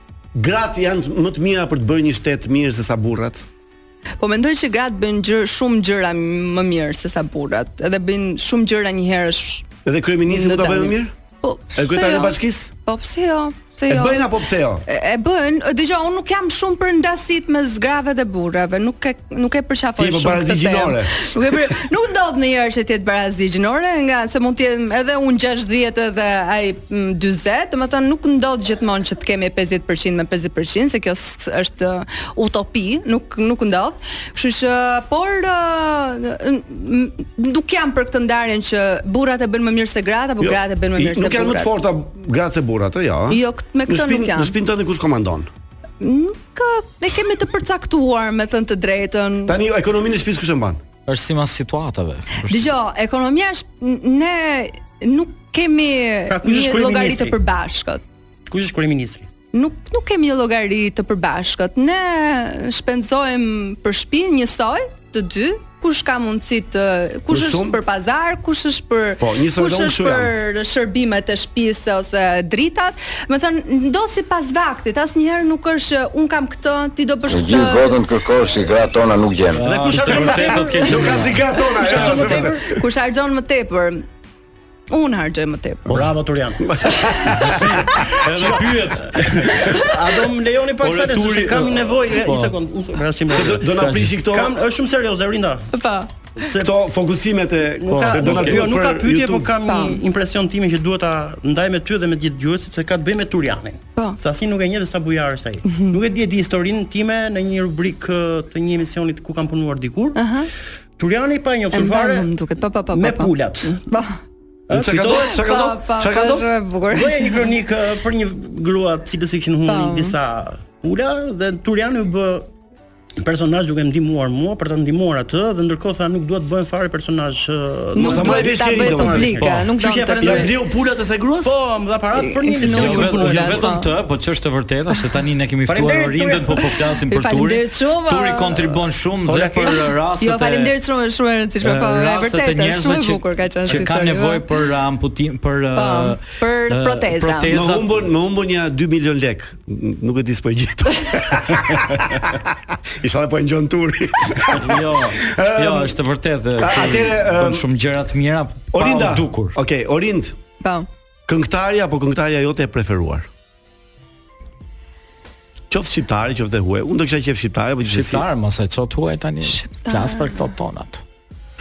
gratë janë më të mira për të bërë një shtet mirë se sa burrat? Po mendoj që gratë bëjnë gjë, shumë gjëra më mirë se sa burrat, edhe bëjnë shumë gjëra një herë. sh- Edhe kryeministri në mund ta bëjë më dalim. mirë? Po. Edhe kryetari pse i jo? bashkisë? Po pse jo? Pse E jo? bëjnë apo pse jo? E, e bën, dëgjoj, unë nuk jam shumë për ndasit mes grave dhe burrave, nuk e nuk e Ti përqafoj po je për shumë barazi këtë gjinore. temë. Nuk e për, nuk ndodh ndonjëherë që të jetë barazi gjinore, nga se mund të jem edhe unë 60 edhe ai mm, 40, domethënë nuk ndodh gjithmonë që të kemi 50% me 50%, se kjo s- është uh, utopi, nuk nuk ndodh. Kështu që por uh, n- n- nuk jam për këtë ndarjen që burrat e bëjnë më mirë se gratë apo Jo, gratë e bëjnë më i- mirë se burrat. Nuk janë më të forta gratë se burrat, ë, jo. ë? Jo, kët- Në me këtë nuk shtëpinë- janë. Në shtëpinë tënde kush komandon? Nuk ne kemi të përcaktuar me thënë të drejtën. Tani ekonominë e shtëpisë kush e mban? Është sipas situatave. Dgjoj, ekonomia është n- ne nuk kemi Pra, kush është një kryeministri? llogari të përbashkët. Kush është kryeministri? Nuk nuk kemi një llogari të përbashkët. Ne shpenzojmë për shtëpinë njësoj, të dy, kush ka mundësi të kush Për është shumë? për pazar, kush është për Po, njësoj kush dhe unë kështu është jam. për shërbimet e shtëpisë ose dritat. Do të thënë, ndo sipas vaktit, asnjëherë nuk është un kam këtë, ti do bësh Në këtë. gjithë botën kërkosh si gratë tona nuk gjen. Dhe kush është më tepër? Nuk ka si gratë tona. Kush ja, harxhon se më tepër? vërtet. Kush harxhon më tepër? Unë harxoj më tepër. Bravo Turian. Edhe pyet. A do më lejoni pak Ore, sa Turi, se kam ë, nevojë, po. një sekond, unë rasim. Se do- do na prishi këto- Kam është shumë serioze Rinda. Po. Këto fokusimet e Nuk ka, e nuk, Donald jo, Trump nuk ka për pyetje, po YouTube. kam një impresion time që duhet ta ndaj me ty dhe me gjithë dëgjuesit se ka të bëjë me Turianin. Po. Mhm. Se asnjë nuk e njeh se sa bujar është ai. Nuk e di e di historinë time në një rubrik ë, të një emisioni ku kam punuar dikur. Aha. Turiani pa një Ah. E fare mbarë më duket. Po po po. me pulat. Po. Ë, Çka kujtohet? ka ndodhur? Çka ka Pa, ndodhur? pa, Çka ka pa, ndodhur? Po, shumë e bukur. Bëja një kronikë për një grua të cilës i kishin Po. humbur disa pula dhe Turiani u bë personazh duke ndihmuar mua për ta ndihmuar atë dhe ndërkohë tha nuk dua të bëhem fare personazh ë, Nuk mos ta dua marrë ta vesh njeri, bëj domethënë. publike, Po. nuk Kështu dam që të pretendoj- Ja bliu pulat e saj gruas? Po, më dha parat për një emision Jo që vetëm, punoja. jo vetëm të, po ç'është e vërteta se tani ne kemi ftuar Faleminderit, Orindën, Turi. po po flasim për Turin. Faleminderit shumë. Turi kontribon shumë dhe për rastet Jo, faleminderit shumë, është shumë e rëndësishme, po e rastet e vërtetë, është njerëzve shumë e që bukur ka qenë. jo? që si kanë histori, nevojë ëh. për uh, amputim për uh, Po, për uh, proteza. Më protezat. humbën, më humbën një 2 milion lek. N- Nuk e di s'po e gjeto. Isha po e ngjon turi. jo, jo, është e vërtetë. A- Turi atëre, bën ëm, shumë gjëra të mira. pa u Orinda. dukur. Okej, Orind. Po. Këngëtarja apo këngëtarja jote e preferuar? Qoftë shqiptare, qoftë dhe huaj. Unë do kisha qef shqiptare, po gjithsesi. Shqiptar, mos e çot huaj tani. Flas për këto tonat.